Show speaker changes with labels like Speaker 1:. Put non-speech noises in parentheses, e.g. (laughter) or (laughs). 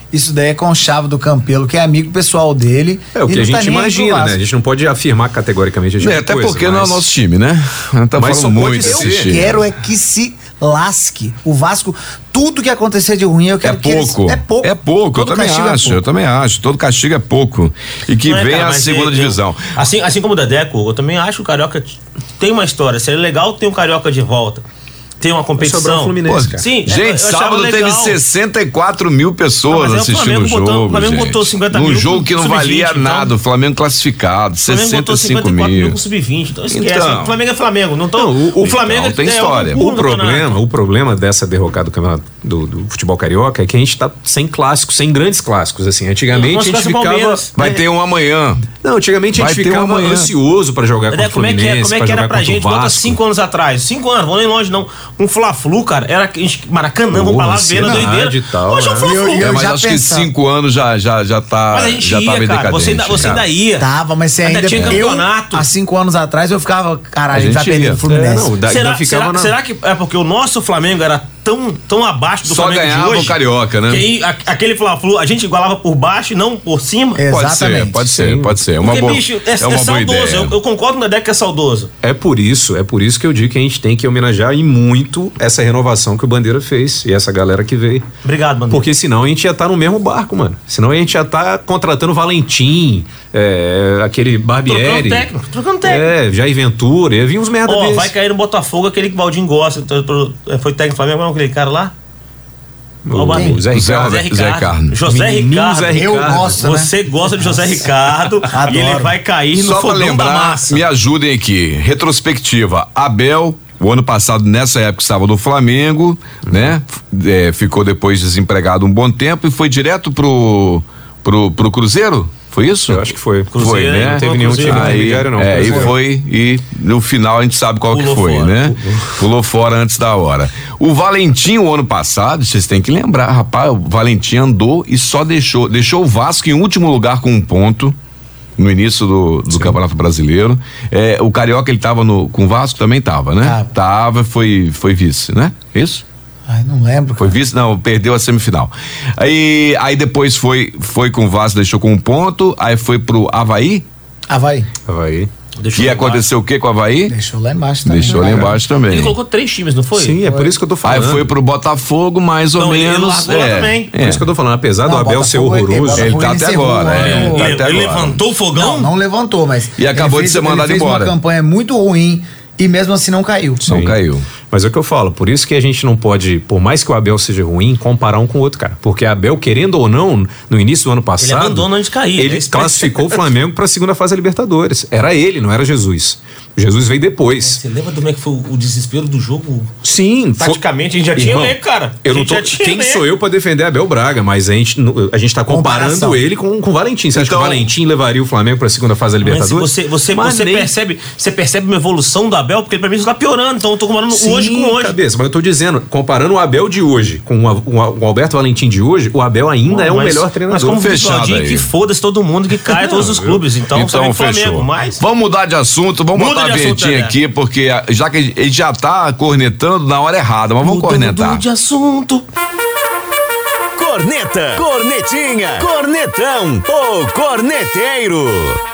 Speaker 1: Isso daí é com o Chavo do Campelo, que é amigo pessoal dele.
Speaker 2: É o
Speaker 1: e
Speaker 2: que a
Speaker 1: não tá
Speaker 2: gente
Speaker 1: nem aí pro
Speaker 2: imagina, né?
Speaker 1: Vasco.
Speaker 2: A gente não pode afirmar categoricamente a gente
Speaker 3: É, até porque não é o nosso time, né? (laughs) Tá
Speaker 2: Mas só
Speaker 3: falando
Speaker 2: pode
Speaker 3: muito
Speaker 2: ser.
Speaker 3: desse
Speaker 1: Eu
Speaker 3: time.
Speaker 1: quero é que se lasque. O Vasco, tudo que acontecer de ruim, eu
Speaker 3: É
Speaker 1: quero que eles-
Speaker 3: pouco.
Speaker 1: é pouco.
Speaker 3: eu
Speaker 1: Todo
Speaker 3: também
Speaker 1: castigo é
Speaker 3: acho,
Speaker 1: pouco.
Speaker 3: eu também acho. Todo castigo é pouco. E que
Speaker 4: Não é,
Speaker 3: venha
Speaker 4: cara,
Speaker 3: a
Speaker 4: mas
Speaker 3: segunda
Speaker 4: eu-
Speaker 3: divisão.
Speaker 4: eu- assim, assim como o Dedeco, eu também acho que o Carioca t- tem uma história. Seria legal ter um Carioca de volta. Tem uma
Speaker 2: sobrar
Speaker 4: competição.
Speaker 2: um Fluminense, cara.
Speaker 4: Sim, é,
Speaker 3: Gente,
Speaker 4: eu- eu achava
Speaker 3: sábado teve
Speaker 4: legal.
Speaker 3: 64 mil pessoas
Speaker 4: Não, mas é o
Speaker 3: assistindo o
Speaker 4: Flamengo
Speaker 3: jogo.
Speaker 4: botou- o Flamengo
Speaker 3: gente.
Speaker 4: botou 50
Speaker 3: Num
Speaker 4: mil
Speaker 3: jogo
Speaker 4: com
Speaker 3: que não
Speaker 4: sub-20,
Speaker 3: valia
Speaker 4: então.
Speaker 3: nada. O Flamengo classificado,
Speaker 4: O Flamengo
Speaker 3: 65
Speaker 4: botou 54 mil
Speaker 3: mil.
Speaker 4: com sub-20. Então esquece.
Speaker 3: Então.
Speaker 4: o Flamengo é Flamengo. Não tão, o, Flamengo
Speaker 3: tem
Speaker 4: é um
Speaker 3: história.
Speaker 4: pulo
Speaker 2: Então, O
Speaker 4: no campeonato.
Speaker 2: problema, é o problema dessa derrocada do, campeonato- do- do futebol carioca é que a gente tá sem clássicos, sem grandes clássicos. Assim, antigamente
Speaker 4: Não,
Speaker 2: a
Speaker 4: nós
Speaker 2: gente
Speaker 4: clássicos
Speaker 2: ficava.
Speaker 4: Palmeiras.
Speaker 3: Vai ter um amanhã.
Speaker 2: Não, antigamente a
Speaker 3: Vai
Speaker 2: gente
Speaker 3: ter um
Speaker 2: ficava
Speaker 3: amanhã.
Speaker 2: ansioso pra jogar
Speaker 4: Dedé,
Speaker 2: contra o
Speaker 4: como é que, é,
Speaker 2: Fluminense,
Speaker 4: como é
Speaker 2: pra
Speaker 4: que
Speaker 2: jogar
Speaker 4: era pra
Speaker 2: contra o
Speaker 4: gente conta
Speaker 2: Vasco.
Speaker 4: cinco anos atrás? Cinco anos, vou nem longe não. Um Fla-Flu, cara, era que a gente- Maracanã, vamos pra lá, ver a
Speaker 2: ansiedade
Speaker 4: doideira.
Speaker 2: e tal,
Speaker 4: Hoje é um
Speaker 2: né?
Speaker 4: Fla-Flu.
Speaker 1: Eu
Speaker 3: é, mas
Speaker 1: já
Speaker 3: acho
Speaker 1: pensava.
Speaker 3: que cinco anos já, já, já tá.
Speaker 4: Mas a gente
Speaker 3: já tava em
Speaker 4: ia, cara.
Speaker 3: decadência.
Speaker 4: Você ainda, você
Speaker 3: cara.
Speaker 4: ainda é ia.
Speaker 5: Tá.
Speaker 1: Tava, mas você
Speaker 4: Até
Speaker 1: ainda.
Speaker 4: tinha
Speaker 1: eu,
Speaker 4: campeonato.
Speaker 1: há cinco anos atrás eu ficava, caralho, a gente
Speaker 3: A
Speaker 1: vai
Speaker 3: gente
Speaker 1: perder
Speaker 3: ia.
Speaker 1: o Fluminense.
Speaker 2: É, não, da-
Speaker 4: será,
Speaker 2: ainda ficava
Speaker 4: será-
Speaker 2: na-
Speaker 4: será que é porque o nosso Flamengo era tão, tão abaixo do
Speaker 3: Só
Speaker 4: Flamengo
Speaker 3: ganhava
Speaker 4: de hoje?
Speaker 3: o Carioca, né?
Speaker 4: Que aí, a- aquele Fla-Flu, a gente igualava por baixo e não por cima.
Speaker 1: É,
Speaker 3: Pode
Speaker 1: Exatamente.
Speaker 3: ser, pode ser,
Speaker 2: Sim.
Speaker 3: pode ser. É uma
Speaker 4: Porque,
Speaker 3: boa,
Speaker 4: bicho, é,
Speaker 3: uma
Speaker 4: é
Speaker 3: boa
Speaker 4: saudoso.
Speaker 3: ideia.
Speaker 4: Eu, eu concordo com o Dedé que é saudoso.
Speaker 2: É por isso, é por isso que eu digo que a gente tem que homenagear e muito essa renovação que o Bandeira fez e essa galera que veio.
Speaker 4: Obrigado, mano.
Speaker 2: Porque senão a gente ia estar no mesmo barco, mano. Senão a gente ia estar contratando Valentim, é, aquele Barbieri.
Speaker 4: Trocando técnico, trocando técnico.
Speaker 2: É, Jair Ventura, ia vir uns merda
Speaker 4: Ó,
Speaker 2: desse.
Speaker 4: vai cair no Botafogo aquele que o Baldinho gosta. então, pro- é, Foi técnico do Flamengo, não, aquele cara lá?
Speaker 2: O-
Speaker 4: Ó, Barbinho.
Speaker 2: o Zé Ricardo.
Speaker 3: Zé Ricardo.
Speaker 4: José
Speaker 2: Menininho
Speaker 4: Ricardo.
Speaker 2: Zé
Speaker 1: Eu
Speaker 2: Ricardo.
Speaker 1: gosto, né?
Speaker 4: Você gosta de José (laughs) Ricardo e ele vai cair no
Speaker 3: Só pra
Speaker 4: fogão da
Speaker 3: lembrar,
Speaker 4: massa.
Speaker 3: me ajudem aqui. Retrospectiva. Abel, o ano passado, nessa época, estava no Flamengo, né? F- é, ficou depois desempregado um bom tempo e foi direto pro, pro, pro Cruzeiro? Foi isso?
Speaker 2: Eu acho que foi.
Speaker 4: Cruzeiro,
Speaker 3: né?
Speaker 2: Não teve nenhum time
Speaker 4: Cruzeiro.
Speaker 2: intermediário, não.
Speaker 3: É, e
Speaker 2: Cruzeiro.
Speaker 3: foi, e no final a gente sabe qual que
Speaker 4: Pulou
Speaker 3: foi,
Speaker 4: fora.
Speaker 3: né? Pulou fora antes da hora. O Valentim, o ano passado, vocês têm que lembrar, rapaz, o Valentim andou e só deixou, deixou o Vasco em último lugar com um ponto no início do, do Campeonato Brasileiro. É, o Carioca, ele tava no, com o Vasco também tava, né?
Speaker 1: Tava.
Speaker 3: Tava, foi, foi vice, né? Isso?
Speaker 1: Ai, não lembro.
Speaker 3: Foi
Speaker 1: cara.
Speaker 3: vice? Não, perdeu a semifinal. Aí, aí depois foi, foi com o Vasco, deixou com um ponto, aí foi pro Havaí,
Speaker 1: Havaí.
Speaker 2: Havaí.
Speaker 4: Deixa eu
Speaker 3: e
Speaker 4: lembrar.
Speaker 3: aconteceu o que com o Havaí?
Speaker 1: Deixou lá embaixo também.
Speaker 3: Deixou lá embaixo também.
Speaker 4: Ele colocou três times, não foi?
Speaker 2: Sim, é por isso que eu tô
Speaker 3: Aí
Speaker 2: falando.
Speaker 3: foi pro Botafogo, mais ou
Speaker 4: Não, ele
Speaker 3: menos.
Speaker 4: largou lá
Speaker 3: é,
Speaker 4: também.
Speaker 3: é.
Speaker 2: Por isso que eu tô falando, apesar do
Speaker 1: Não,
Speaker 2: Abel ser
Speaker 1: Botafogo, ele-
Speaker 2: horroroso,
Speaker 3: Ele tá até
Speaker 1: encerrou
Speaker 3: agora,
Speaker 1: o
Speaker 3: é.
Speaker 1: ano-
Speaker 3: Tá
Speaker 4: Ele,
Speaker 3: até
Speaker 4: ele
Speaker 3: agora.
Speaker 4: levantou o fogão?
Speaker 1: Não, não levantou, mas.
Speaker 3: E acabou
Speaker 1: ele
Speaker 3: de ser mandado
Speaker 1: ele fez
Speaker 3: embora.
Speaker 1: uma campanha muito ruim e mesmo assim não caiu.
Speaker 3: Não Então caiu.
Speaker 2: Mas Mas é o que eu falo, por isso que a gente não pode, por mais que o Abel seja ruim, comparar um com o outro, cara. Porque Abel, querendo ou não, no início do ano passado. Ele
Speaker 4: abandonou antes de cair,
Speaker 2: Ele
Speaker 4: né? Esse-
Speaker 2: classificou o Flamengo para a segunda fase da Libertadores. Era ele, não era Jesus. Jesus veio depois.
Speaker 4: Você lembra como é que foi o desespero do jogo?
Speaker 2: Sim, fo-
Speaker 4: Taticamente, a gente já tinha
Speaker 2: Irmão,
Speaker 4: elenco, cara.
Speaker 2: Eu
Speaker 4: A
Speaker 2: não
Speaker 4: gente
Speaker 2: tô,
Speaker 4: já tinha
Speaker 2: quem
Speaker 4: elenco.
Speaker 2: sou eu pra defender Abel Braga? Mas a gente, não- a gente tá comparando
Speaker 5: Comparação.
Speaker 2: ele com com o Valentim. Você acha que o
Speaker 3: Então-
Speaker 2: Valentim levaria o Flamengo pra segunda fase da
Speaker 4: Mas
Speaker 2: Libertadores?
Speaker 4: você, você,
Speaker 2: Mas
Speaker 4: você
Speaker 2: nem-
Speaker 4: percebe, você percebe uma evolução do Abel, porque pra mim isso tá piorando, então eu tô comparando
Speaker 2: Sim, tá
Speaker 4: hoje com hoje.
Speaker 2: cabeça, mas eu tô dizendo, comparando o Abel de hoje com o, o- o Alberto Valentim de hoje, o Abel ainda é o
Speaker 4: Mas-
Speaker 2: melhor treinador.
Speaker 4: Mas como
Speaker 3: Fechado
Speaker 4: fechado
Speaker 3: aí.
Speaker 4: que foda-se todo mundo, que caia todos os clubes. Então,
Speaker 3: Então,
Speaker 4: somente Flamengo,
Speaker 3: fechou.
Speaker 4: mas...
Speaker 3: Vamos mudar de assunto, vamos
Speaker 4: Muda
Speaker 3: botar a
Speaker 4: de assunto,
Speaker 3: vinhetinha
Speaker 4: Dedé.
Speaker 3: aqui, porque a- já que a gente já tá cornetando na hora errada, mas vamos cornetar.
Speaker 4: Mudando de assunto.
Speaker 6: Corneta, cornetinha, cornetão, o corneteiro.